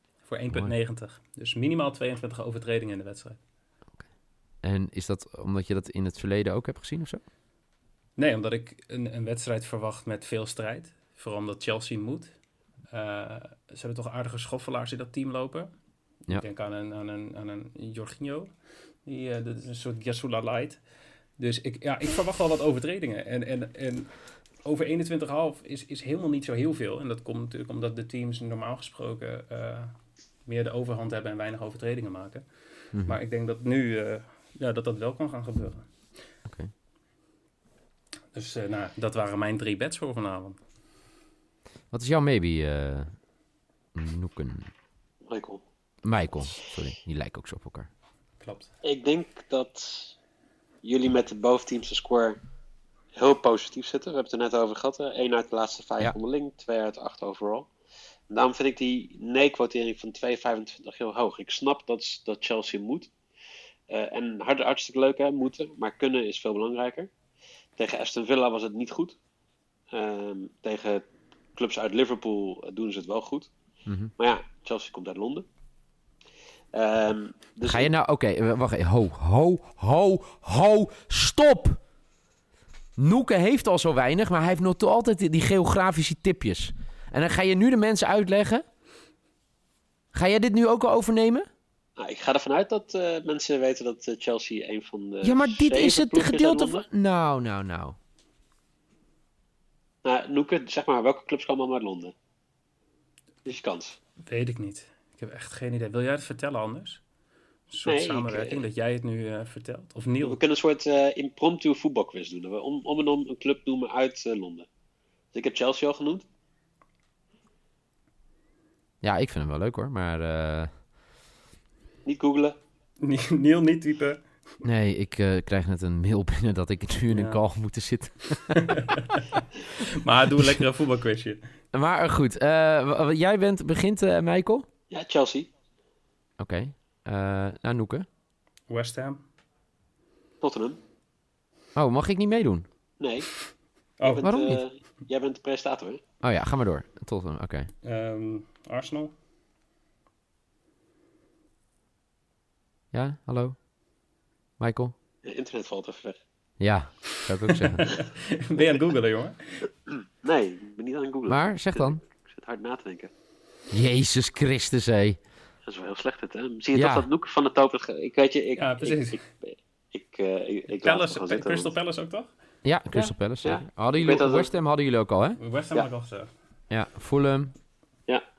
voor 1,90. Dus minimaal 22 overtredingen in de wedstrijd. En is dat omdat je dat in het verleden ook hebt gezien of zo? Nee, omdat ik een, een wedstrijd verwacht met veel strijd. Vooral omdat Chelsea moet. Eh ze hebben toch aardige schoffelaars in dat team lopen. Ja. Ik denk aan een, aan een, aan een Jorginho. Die, eh, dat is een soort Yasula Light. Dus ik, ja, ik verwacht al wat overtredingen. En, en, en over 21,5 is, is helemaal niet zo heel veel. En dat komt natuurlijk omdat de teams normaal gesproken eh, meer de overhand hebben en weinig overtredingen maken. Mhm. Maar ik denk dat nu eh, ja, dat dat wel kan gaan gebeuren. Oké. Dus eh, nou, dat waren mijn drie bets voor vanavond. Wat is jouw maybe, eh Noeken? Michael. Michael, sorry. Die lijken ook zo op elkaar. Klopt. Ik denk dat jullie met de boventeamse score heel positief zitten. We hebben het er net over gehad. 1 uit de laatste 5 Ja. onderling, 2 uit 8 overall. En daarom vind ik die nee-quotering van 2,25 heel hoog. Ik snap dat, dat Chelsea moet. Eh, en harde hartstikke leuk hè, moeten, maar kunnen is veel belangrijker. Tegen Aston Villa was het niet goed. Ehm, tegen clubs uit Liverpool eh, doen ze het wel goed. Mhm. Maar ja, Chelsea komt uit Londen. Ehm, dus Ga je nou... Oké, w- wacht even. Ho, ho, ho, ho. Stop! Noeken heeft al zo weinig, maar hij heeft nog toe altijd die, die geografische tipjes. En dan ga je nu de mensen uitleggen... Ga jij dit nu ook al overnemen? Nou, ik ga ervan uit dat eh, mensen weten dat eh, Chelsea een van de. ja, maar dit zeven is het ploegen uit gedeelte van... Londen. Nou, nou, nou. Nou, Noeke, zeg maar, welke clubs komen allemaal uit Londen? Dit is je kans. Weet ik niet. Ik heb echt geen idee. Wil jij het vertellen anders? Een soort Nee, ik, samenwerking eh, dat jij het nu eh, vertelt? Of We Neil? kunnen een soort eh, impromptu voetbalquiz doen. Dat we om, om en om een club noemen uit eh, Londen. Dus ik heb Chelsea al genoemd. Ja, ik vind hem wel leuk hoor, maar... eh, Niet googlen. Neil niet typen. Nee, ik eh, krijg net een mail binnen dat ik nu in een Ja. call moet zitten. Maar doe lekker een voetbalquizje. Maar eh, goed, eh, w- w- jij bent, begint, eh, Michael? Oké. Ja, Chelsea. Eh, nou, Noeke. West Ham. Tottenham. Oh, mag ik niet meedoen? Nee. Oh, Want, waarom eh, niet? jij bent de presentator, hè? Oh ja, ga maar door. Tot dan, oké. ehm, Arsenal. Ja, hallo? Michael? Eh, Internet valt even weg. Ja, zou ik ook zeggen. ben je aan het googelen, jongen? Nee, ik ben niet aan het googlen. Maar, zeg dan. Ik zit hard na te denken. Jezus Christus, hé. Dat is wel heel slecht, dit, hè? Zie je Ja. toch dat Noeke van de Toper... Ik weet je, ik... Ja, precies. Ik, ik, ik, eh, ik- ik laat het Palace, gewoon Pe- zitten, Crystal want- Palace ook toch? Ja, Crystal Palace. ja. zeker. Hadden jullie, Ik weet dat West Ham hadden jullie ook al, hè? West Ham Ja. ook al gezegd. Ja, Fulham. Oh Ja,